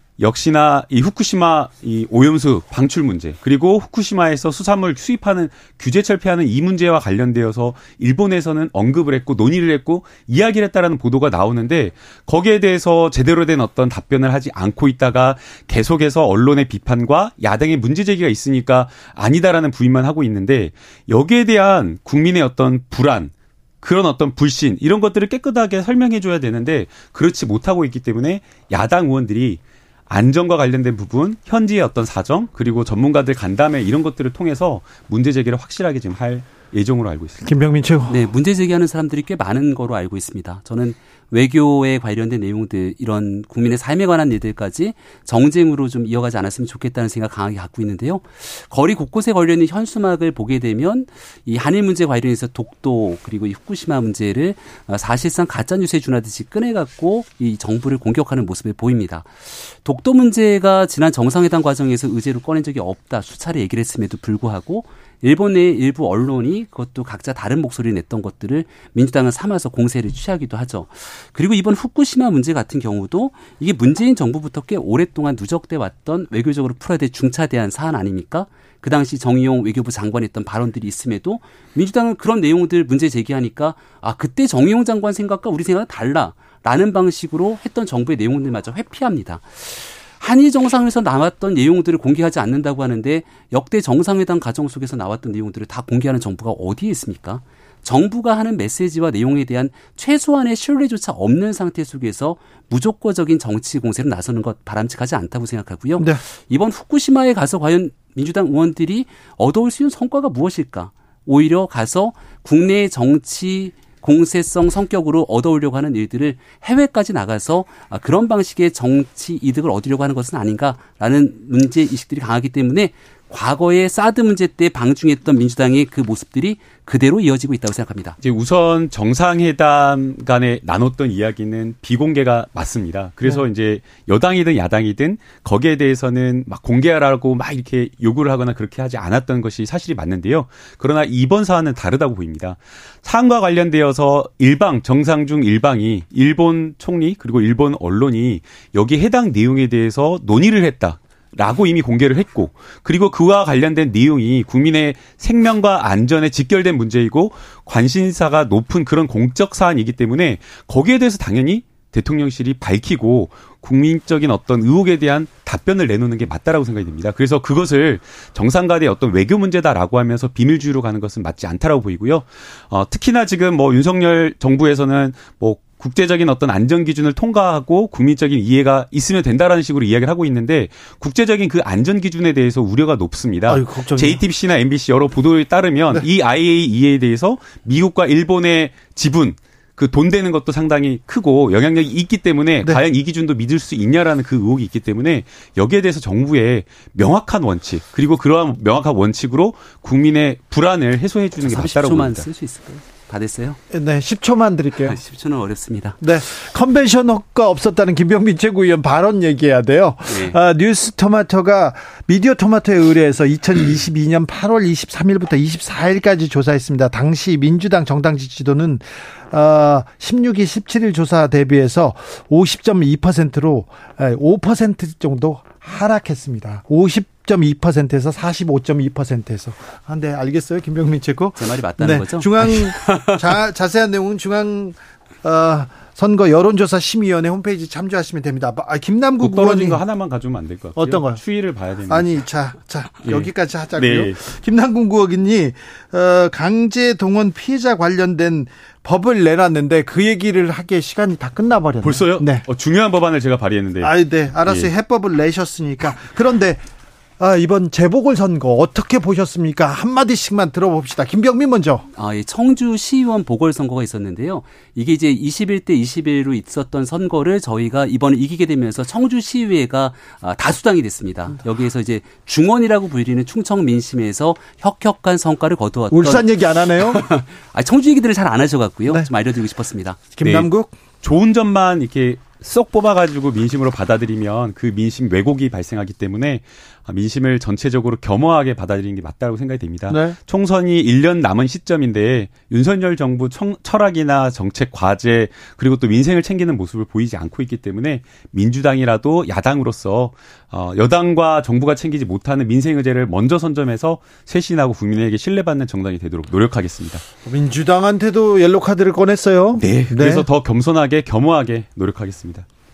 역시나 이 후쿠시마 이 오염수 방출 문제 그리고 후쿠시마에서 수산물 수입하는 규제 철폐하는 이 문제와 관련되어서 일본에서는 언급을 했고 논의를 했고 이야기를 했다라는 보도가 나오는데 거기에 대해서 제대로 된 어떤 답변을 하지 않고 있다가 계속해서 언론의 비판과 야당의 문제 제기가 있으니까 아니다라는 부인만 하고 있는데 여기에 대한 국민의 어떤 불안 그런 어떤 불신 이런 것들을 깨끗하게 설명해 줘야 되는데 그렇지 못하고 있기 때문에 야당 의원들이 안전과 관련된 부분, 현지의 어떤 사정, 그리고 전문가들 간담회 이런 것들을 통해서 문제 제기를 확실하게 지금 할 예정으로 알고 있습니다. 김병민 최고. 네, 문제 제기하는 사람들이 꽤 많은 거로 알고 있습니다. 저는 외교에 관련된 내용들 이런 국민의 삶에 관한 일들까지 정쟁으로 좀 이어가지 않았으면 좋겠다는 생각 강하게 갖고 있는데요. 거리 곳곳에 걸려 있는 현수막을 보게 되면 이 한일 문제 관련해서 독도 그리고 이 후쿠시마 문제를 사실상 가짜 뉴스에 준하듯이 꺼내 갖고 이 정부를 공격하는 모습을 보입니다. 독도 문제가 지난 정상회담 과정에서 의제로 꺼낸 적이 없다 수차례 얘기를 했음에도 불구하고 일본의 일부 언론이 그것도 각자 다른 목소리를 냈던 것들을 민주당은 삼아서 공세를 취하기도 하죠. 그리고 이번 후쿠시마 문제 같은 경우도 이게 문재인 정부부터 꽤 오랫동안 누적돼 왔던 외교적으로 풀어야 될 중차대한 사안 아닙니까? 그 당시 정의용 외교부 장관이 했던 발언들이 있음에도 민주당은 그런 내용들 문제 제기하니까 아 그때 정의용 장관 생각과 우리 생각은 달라 라는 방식으로 했던 정부의 내용들마저 회피합니다. 한일 정상에서 나왔던 내용들을 공개하지 않는다고 하는데 역대 정상회담 과정 속에서 나왔던 내용들을 다 공개하는 정부가 어디에 있습니까? 정부가 하는 메시지와 내용에 대한 최소한의 신뢰조차 없는 상태 속에서 무조건적인 정치 공세를 나서는 것 바람직하지 않다고 생각하고요. 네. 이번 후쿠시마에 가서 과연 민주당 의원들이 얻어올 수 있는 성과가 무엇일까? 오히려 가서 국내 정치 공세성 성격으로 얻어오려고 하는 일들을 해외까지 나가서 아, 그런 방식의 정치 이득을 얻으려고 하는 것은 아닌가라는 문제 의식들이 강하기 때문에 과거의 사드 문제 때 방중했던 민주당의 그 모습들이 그대로 이어지고 있다고 생각합니다. 이제 우선 정상회담 간에 나눴던 이야기는 비공개가 맞습니다. 그래서 네. 이제 여당이든 야당이든 거기에 대해서는 막 공개하라고 막 이렇게 요구를 하거나 그렇게 하지 않았던 것이 사실이 맞는데요. 그러나 이번 사안은 다르다고 보입니다. 사안과 관련되어서 일방 정상 중 일방이 일본 총리 그리고 일본 언론이 여기 해당 내용에 대해서 논의를 했다. 라고 이미 공개를 했고 그리고 그와 관련된 내용이 국민의 생명과 안전에 직결된 문제이고 관심사가 높은 그런 공적 사안이기 때문에 거기에 대해서 당연히 대통령실이 밝히고 국민적인 어떤 의혹에 대한 답변을 내놓는 게 맞다라고 생각이 듭니다. 그래서 그것을 정상 간의 어떤 외교 문제다라고 하면서 비밀주의로 가는 것은 맞지 않다라고 보이고요. 어, 특히나 지금 뭐 윤석열 정부에서는 뭐 국제적인 어떤 안전 기준을 통과하고 국민적인 이해가 있으면 된다라는 식으로 이야기를 하고 있는데 국제적인 그 안전 기준에 대해서 우려가 높습니다. 아유, JTBC나 MBC 여러 보도에 따르면 네. 이 IAEA에 대해서 미국과 일본의 지분 그돈 되는 것도 상당히 크고 영향력이 있기 때문에 네. 과연 이 기준도 믿을 수 있냐라는 그 의혹이 있기 때문에 여기에 대해서 정부의 명확한 원칙 그리고 그러한 명확한 원칙으로 국민의 불안을 해소해 주는 게 맞다고 봅니다. 쓸수 있을까요? 다 됐어요? 네, 10초만 드릴게요. 10초는 어렵습니다. 네, 컨벤션 효과 없었다는 김병민 최고위원 발언 얘기해야 돼요. 네. 아, 뉴스 토마토가 미디어 토마토에 의뢰해서 2022년 8월 23일부터 24일까지 조사했습니다. 당시 민주당 정당 지지도는 어, 16일 17일 조사 대비해서 50.2%로 5% 정도 하락했습니다. 50.2%에서 45.2%에서. 아, 네, 알겠어요. 김병민 최고. 제 말이 맞다는 네, 거죠? 중앙, 자, 자세한 내용은 중앙, 어, 선거 여론조사 심의위원회 홈페이지 참조하시면 됩니다. 아, 김남국 의원님 거 하나만 가져오면 안 될 것 같아요. 어떤 거? 추이를 봐야 되는. 아니, 자, 자 예. 여기까지 하자고요. 네. 김남국 의원이 어, 강제 동원 피해자 관련된 법을 내놨는데 그 얘기를 하기에 시간이 다 끝나버렸네요. 벌써요? 네. 어, 중요한 법안을 제가 발의했는데. 아, 네. 알았어요. 예. 해법을 내셨으니까. 그런데 아, 이번 재보궐선거 어떻게 보셨습니까? 한마디씩만 들어봅시다. 김병민 먼저. 아, 예, 청주 시의원 보궐선거가 있었는데요. 이게 이제 21대 21로 있었던 선거를 저희가 이번에 이기게 되면서 청주 시의회가 아, 다수당이 됐습니다. 여기에서 이제 중원이라고 불리는 충청 민심에서 혁혁한 성과를 거두었던. 울산 얘기 안 하네요? 아, 청주 얘기들을 잘 안 하셔 갖고요. 네. 좀 알려드리고 싶었습니다. 김남국. 네. 좋은 점만 이렇게 쏙 뽑아가지고 민심으로 받아들이면 그 민심 왜곡이 발생하기 때문에 민심을 전체적으로 겸허하게 받아들이는 게 맞다고 생각이 됩니다. 네. 총선이 1년 남은 시점인데 윤석열 정부 청, 철학이나 정책 과제 그리고 또 민생을 챙기는 모습을 보이지 않고 있기 때문에 민주당이라도 야당으로서 어, 여당과 정부가 챙기지 못하는 민생 의제를 먼저 선점해서 쇄신하고 국민에게 신뢰받는 정당이 되도록 노력하겠습니다. 민주당한테도 옐로 카드를 꺼냈어요. 네. 그래서 네. 더 겸손하게 겸허하게 노력하겠습니다.